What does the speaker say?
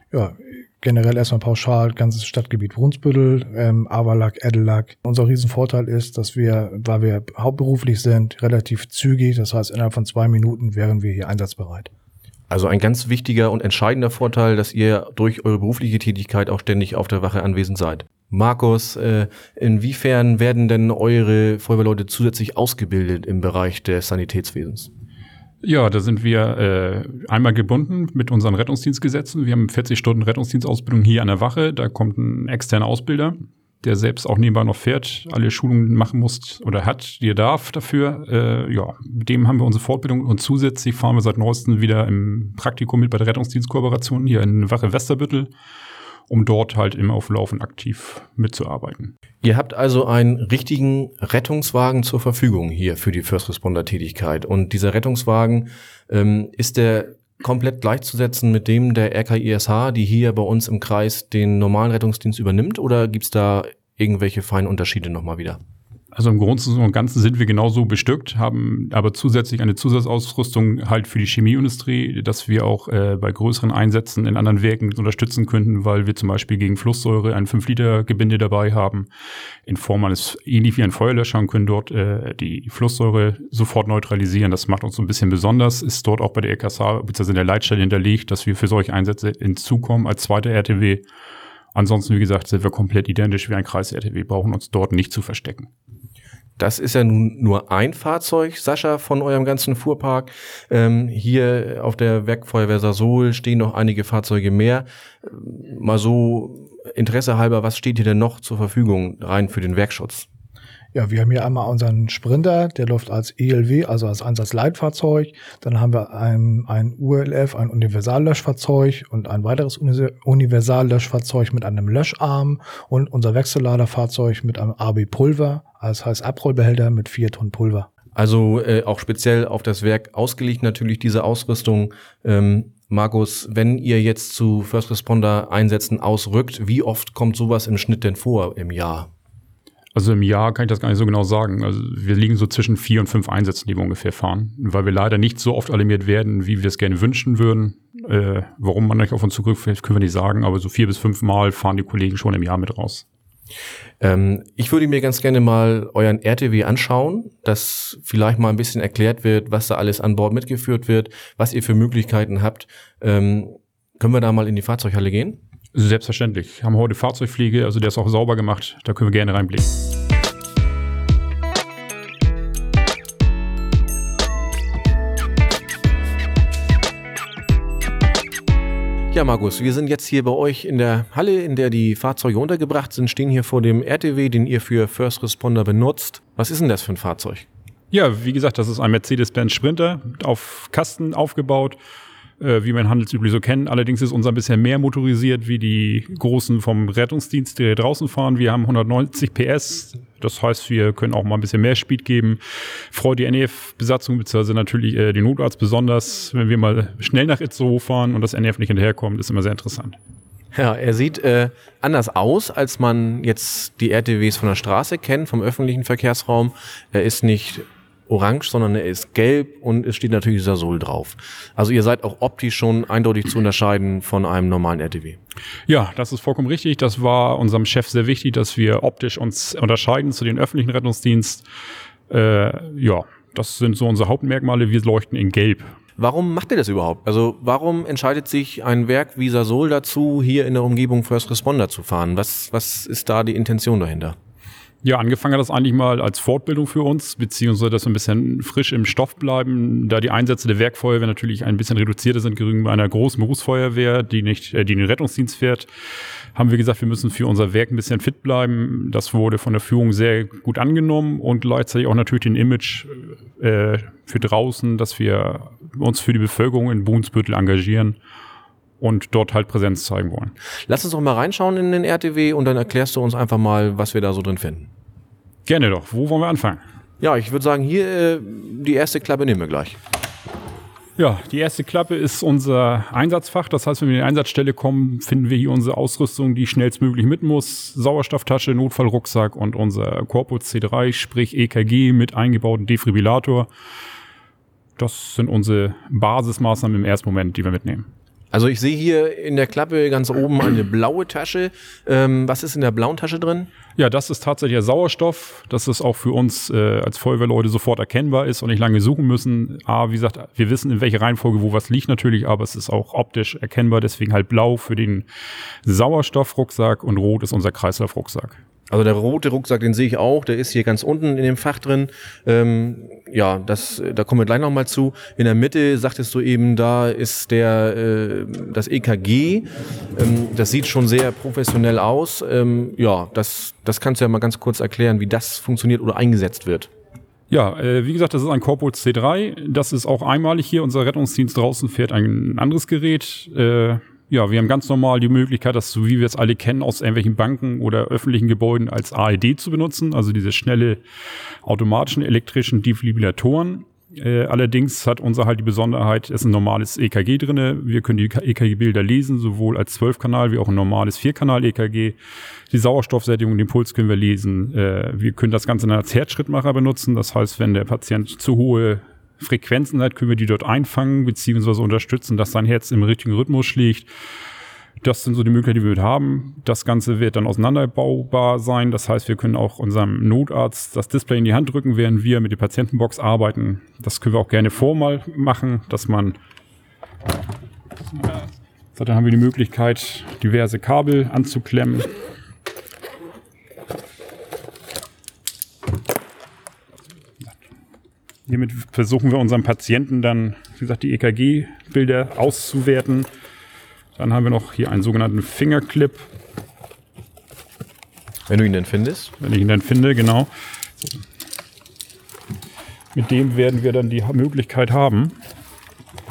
Ja, generell erstmal pauschal ganzes Stadtgebiet Brunsbüttel, ähm, Averlack, Edellack. Unser Riesenvorteil ist, dass wir, weil wir hauptberuflich sind, relativ zügig, das heißt innerhalb von zwei Minuten wären wir hier einsatzbereit. Also ein ganz wichtiger und entscheidender Vorteil, dass ihr durch eure berufliche Tätigkeit auch ständig auf der Wache anwesend seid. Markus, äh, inwiefern werden denn eure Feuerwehrleute zusätzlich ausgebildet im Bereich des Sanitätswesens? Ja, da sind wir äh, einmal gebunden mit unseren Rettungsdienstgesetzen. Wir haben 40 Stunden Rettungsdienstausbildung hier an der Wache. Da kommt ein externer Ausbilder, der selbst auch nebenbei noch fährt, alle Schulungen machen muss oder hat, die er darf dafür. Äh, ja, mit dem haben wir unsere Fortbildung und zusätzlich fahren wir seit neuestem wieder im Praktikum mit bei der Rettungsdienstkooperation hier in Wache Westerbüttel um dort halt im Auflaufen aktiv mitzuarbeiten. Ihr habt also einen richtigen Rettungswagen zur Verfügung hier für die First Responder Tätigkeit. Und dieser Rettungswagen ähm, ist der komplett gleichzusetzen mit dem der RKISH, die hier bei uns im Kreis den normalen Rettungsdienst übernimmt? Oder gibt's da irgendwelche feinen Unterschiede nochmal wieder? Also im Großen und Ganzen sind wir genauso bestückt, haben aber zusätzlich eine Zusatzausrüstung halt für die Chemieindustrie, dass wir auch äh, bei größeren Einsätzen in anderen Werken unterstützen könnten, weil wir zum Beispiel gegen Flusssäure ein 5-Liter-Gebinde dabei haben, in Form eines, ähnlich wie ein Feuerlöscher und können dort äh, die Flusssäure sofort neutralisieren. Das macht uns so ein bisschen besonders, ist dort auch bei der RKSA bzw. in der Leitstelle hinterlegt, dass wir für solche Einsätze hinzukommen als zweiter RTW. Ansonsten, wie gesagt, sind wir komplett identisch wie ein Kreis-RTW, brauchen uns dort nicht zu verstecken. Das ist ja nun nur ein Fahrzeug, Sascha, von eurem ganzen Fuhrpark. Ähm, hier auf der Werkfeuerwehr Sasol stehen noch einige Fahrzeuge mehr. Mal so Interesse halber, was steht hier denn noch zur Verfügung rein für den Werkschutz? Ja, wir haben hier einmal unseren Sprinter, der läuft als ELW, also als Einsatzleitfahrzeug. Dann haben wir ein, ein ULF, ein Universallöschfahrzeug und ein weiteres Universallöschfahrzeug mit einem Löscharm und unser Wechselladerfahrzeug mit einem AB Pulver, das heißt Abrollbehälter mit vier Tonnen Pulver. Also äh, auch speziell auf das Werk ausgelegt natürlich diese Ausrüstung. Ähm, Markus, wenn ihr jetzt zu First Responder Einsätzen ausrückt, wie oft kommt sowas im Schnitt denn vor im Jahr? Also im Jahr kann ich das gar nicht so genau sagen. Also wir liegen so zwischen vier und fünf Einsätzen, die wir ungefähr fahren, weil wir leider nicht so oft alarmiert werden, wie wir es gerne wünschen würden. Äh, warum man nicht auf uns zurückfällt, können wir nicht sagen, aber so vier bis fünf Mal fahren die Kollegen schon im Jahr mit raus. Ähm, ich würde mir ganz gerne mal euren RTW anschauen, dass vielleicht mal ein bisschen erklärt wird, was da alles an Bord mitgeführt wird, was ihr für Möglichkeiten habt. Ähm, können wir da mal in die Fahrzeughalle gehen? Selbstverständlich. Haben heute Fahrzeugpflege, also der ist auch sauber gemacht. Da können wir gerne reinblicken. Ja, Markus, wir sind jetzt hier bei euch in der Halle, in der die Fahrzeuge untergebracht sind, stehen hier vor dem RTW, den ihr für First Responder benutzt. Was ist denn das für ein Fahrzeug? Ja, wie gesagt, das ist ein Mercedes-Benz Sprinter auf Kasten aufgebaut äh, wie man handelsüblich so kennt. Allerdings ist unser ein bisschen mehr motorisiert wie die großen vom Rettungsdienst, die draußen fahren. Wir haben 190 PS. Das heißt, wir können auch mal ein bisschen mehr Speed geben. Freut die NEF-Besatzung, beziehungsweise natürlich äh, den Notarzt besonders, wenn wir mal schnell nach Itzehoe fahren und das NEF nicht hinterherkommt, ist immer sehr interessant. Ja, er sieht äh, anders aus, als man jetzt die RTWs von der Straße kennt, vom öffentlichen Verkehrsraum. Er ist nicht orange, sondern er ist gelb und es steht natürlich Sasol drauf. Also ihr seid auch optisch schon eindeutig zu unterscheiden von einem normalen RTW. Ja, das ist vollkommen richtig. Das war unserem Chef sehr wichtig, dass wir optisch uns unterscheiden zu den öffentlichen Rettungsdienst. Äh, ja, das sind so unsere Hauptmerkmale. Wir leuchten in gelb. Warum macht ihr das überhaupt? Also warum entscheidet sich ein Werk wie Sasol dazu, hier in der Umgebung First Responder zu fahren? Was, was ist da die Intention dahinter? Ja, angefangen hat das eigentlich mal als Fortbildung für uns, beziehungsweise dass wir ein bisschen frisch im Stoff bleiben, da die Einsätze der Werkfeuerwehr natürlich ein bisschen reduzierter sind gegenüber einer großen Berufsfeuerwehr, die nicht, äh, die den Rettungsdienst fährt, haben wir gesagt, wir müssen für unser Werk ein bisschen fit bleiben. Das wurde von der Führung sehr gut angenommen und gleichzeitig auch natürlich den Image äh, für draußen, dass wir uns für die Bevölkerung in Boonsbüttel engagieren und dort halt Präsenz zeigen wollen. Lass uns doch mal reinschauen in den RTW und dann erklärst du uns einfach mal, was wir da so drin finden. Gerne doch. Wo wollen wir anfangen? Ja, ich würde sagen, hier äh, die erste Klappe nehmen wir gleich. Ja, die erste Klappe ist unser Einsatzfach. Das heißt, wenn wir in die Einsatzstelle kommen, finden wir hier unsere Ausrüstung, die schnellstmöglich mit muss. Sauerstofftasche, Notfallrucksack und unser Corpus C3, sprich EKG mit eingebautem Defibrillator. Das sind unsere Basismaßnahmen im ersten Moment, die wir mitnehmen. Also ich sehe hier in der Klappe ganz oben eine blaue Tasche. Ähm, was ist in der blauen Tasche drin? Ja, das ist tatsächlich der Sauerstoff, dass es auch für uns äh, als Feuerwehrleute sofort erkennbar ist und nicht lange suchen müssen. A, wie gesagt, wir wissen, in welcher Reihenfolge wo was liegt natürlich, aber es ist auch optisch erkennbar, deswegen halt blau für den Sauerstoffrucksack und rot ist unser Kreislaufrucksack. Also der rote Rucksack, den sehe ich auch, der ist hier ganz unten in dem Fach drin. Ähm, ja, das, da kommen wir gleich nochmal zu. In der Mitte sagtest du eben, da ist der äh, das EKG. Ähm, das sieht schon sehr professionell aus. Ähm, ja, das, das kannst du ja mal ganz kurz erklären, wie das funktioniert oder eingesetzt wird. Ja, äh, wie gesagt, das ist ein Corpus C3. Das ist auch einmalig hier. Unser Rettungsdienst draußen fährt ein anderes Gerät. Äh, ja, wir haben ganz normal die Möglichkeit, das so wie wir es alle kennen, aus irgendwelchen Banken oder öffentlichen Gebäuden als AED zu benutzen, also diese schnelle automatischen elektrischen Defibrillatoren. Äh, allerdings hat unser halt die Besonderheit, es ist ein normales EKG drinne. Wir können die EKG-Bilder lesen, sowohl als 12-Kanal wie auch ein normales 4-Kanal-EKG. Die Sauerstoffsättigung, den Puls können wir lesen. Äh, wir können das Ganze dann als Herzschrittmacher benutzen. Das heißt, wenn der Patient zu hohe Frequenzen hat, können wir die dort einfangen beziehungsweise unterstützen, dass sein Herz im richtigen Rhythmus schlägt. Das sind so die Möglichkeiten, die wir haben. Das Ganze wird dann auseinanderbaubar sein. Das heißt, wir können auch unserem Notarzt das Display in die Hand drücken, während wir mit der Patientenbox arbeiten. Das können wir auch gerne vormal machen, dass man so, dann haben wir die Möglichkeit, diverse Kabel anzuklemmen. Hiermit versuchen wir unserem Patienten dann, wie gesagt, die EKG-Bilder auszuwerten. Dann haben wir noch hier einen sogenannten Fingerclip. Wenn du ihn denn findest? Wenn ich ihn dann finde, genau. Mit dem werden wir dann die Möglichkeit haben,